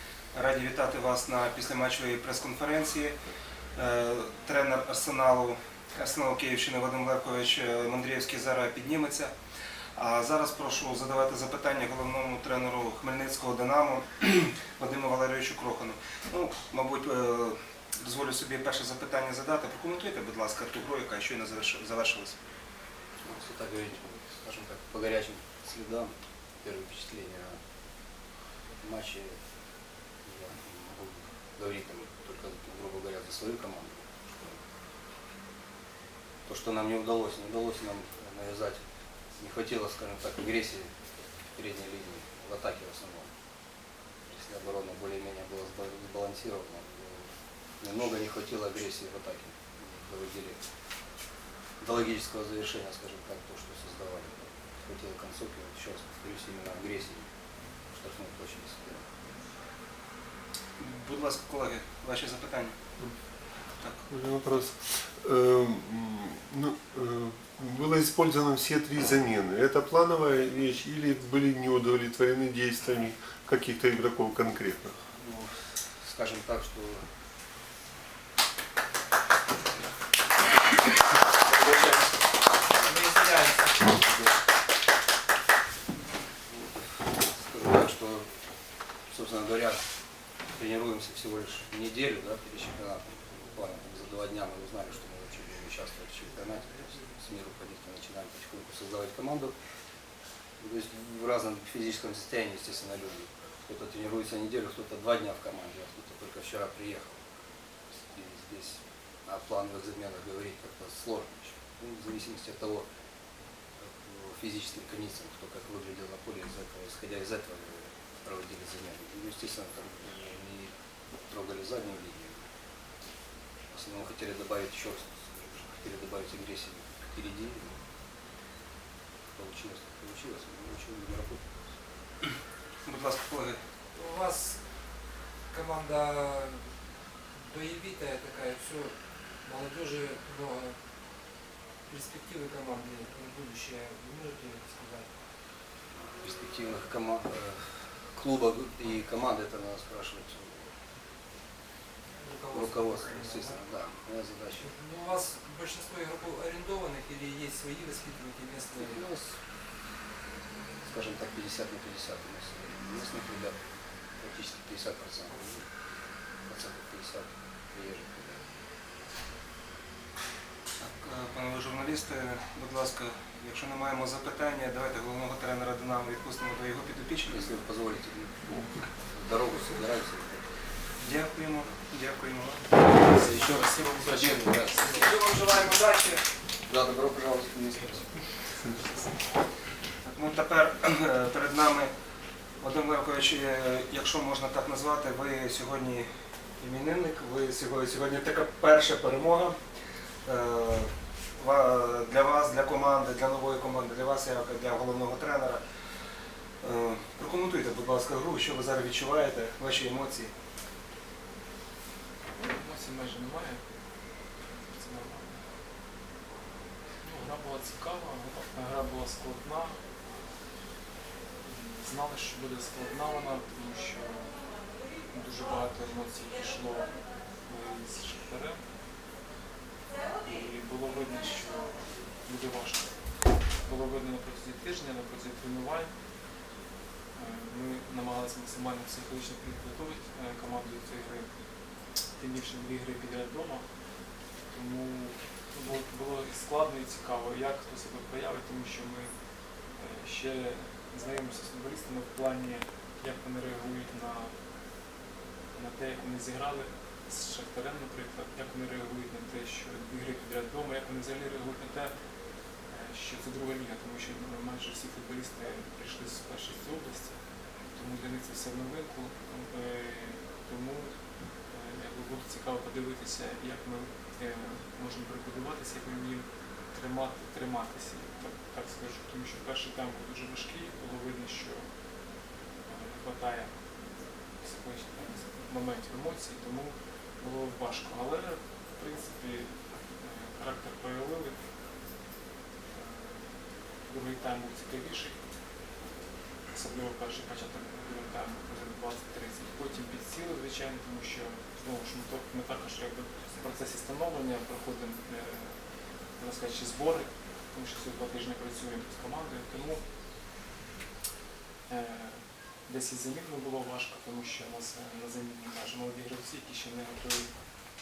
раді вітати вас на післяматчевій прес-конференції. Е, Тренер Арсеналу Арсеналу Київщини Вадим Левкович е, Мандрієвський зараз підніметься. А зараз прошу задавати запитання головному тренеру Хмельницького Динамо Вадиму Валерійовичу Крохану. Ну, мабуть, е, дозволю собі перше запитання задати. Прокоментуйте, будь ласка, ту гру, яка щойно заверши- завершилась. Ну, так скажем так, по горячим следам, первые впечатления о матче, я могу говорить там, только, грубо говоря, за свою команду. То, что нам не удалось, не удалось нам навязать, не хватило, скажем так, агрессии в передней линии, в атаке в основном. Если оборона более-менее была сба- сбалансирована, немного не хватило агрессии в атаке. Доводили до логического завершения, скажем так, то, что создавали. Хватило концовки, вот раз повторюсь, именно агрессии в штрафной площади соперника. Будь ласка, колеги, ваші запитання. Так. Е, ну, е, было использовано все три замены. Это плановая вещь или были не удовлетворены действиями каких-то игроков конкретно? Ну, скажем так, что неделю да, перед чемпионатом. Буквально за два дня мы узнали, что мы вообще будем участвовать в чемпионате. С миру ходить мы начинаем потихоньку создавать команду. То есть в разном физическом состоянии, естественно, люди. Кто-то тренируется неделю, кто-то два дня в команде, а кто-то только вчера приехал. И здесь о плановых заменах говорить как-то сложно. Ну, в зависимости от того, физическим кондициям, кто как выглядел на поле, из этого, исходя из этого проводили замены. Ну, естественно, там трогали заднюю линию. В основном хотели добавить еще, раз скажу, что хотели добавить агрессии впереди. но Получилось, получилось, мы ничего не работали. Будь ласка, колеги. У вас команда боевитая такая, все, молодежи много, перспективы команды на будущее, вы можете сказать? перспективных команд, клуба и команды, это надо спрашивать руководство, естественно, да, моя задача. Ну, у вас большинство игроков арендованных или есть свои воспитанники местные? Ну, у нас, скажем так, 50 на 50 у нас. Местных ребят практически 50 процентов. Ну, процентов 50 приезжих ребят. Так, э, панове журналісти, будь ласка, якщо не маємо запитання, давайте головного тренера Динамо відпустимо до його підопічного. Якщо ви дозволите, ну, дорогу собираємося. Дякуємо, дякуємо. Еще раз всем удачи. Да. Ми вам желаємо удачі. Да, добро пожаловать в. Так, Ну тепер перед нами Вадим Левкович, е, якщо можна так назвати, ви сьогодні іменинник, ви сьогодні, сьогодні така перша перемога е, для вас, для команди, для нової команди, для вас, як для головного тренера. Е, Прокоментуйте, будь ласка, гру, що ви зараз відчуваєте, ваші емоції. Емоцій майже немає. Це нормально. Ну, гра була цікава, гра була складна. Знали, що буде складна вона, тому що дуже багато емоцій пішло з Шахтарем. І було видно, що буде важко. Було видно на протязі тижня, на протязі тренувань. Е, Ми намагалися максимально психологічно підготувати е, команду цієї гри більше дві гри підряд вдома. Тому було, було складно і цікаво, як хто себе проявить, тому що ми е, ще знайомимося з футболістами в плані, як вони реагують на, на те, як вони зіграли з Шахтарем, наприклад, як вони реагують на те, що дві гри підряд вдома, як вони взагалі реагують на те, е, що це друга ліга, тому що ну, майже всі футболісти прийшли з першої області, тому для них це все в новинку. Е, Тому якби буде цікаво подивитися, як ми е, можемо прибудуватися, як ми вміємо тримати, триматися, так, так скажу. Тому що перший тайм був дуже важкий, було видно, що е, вистачає моментів емоцій, тому було важко. Але, в принципі, е, характер проявили. Е, Другий тайм був цікавіший. Особливо перший початок тайму, 20-30. Потім підсіли, звичайно, тому що знову ж ми, ми також якби, в процесі становлення проходимо е, можна збори, тому що всього два тижні працюємо з командою. Тому е, десь із замінами було важко, тому що у нас е, на заміні наші молоді гравці, які ще не готові.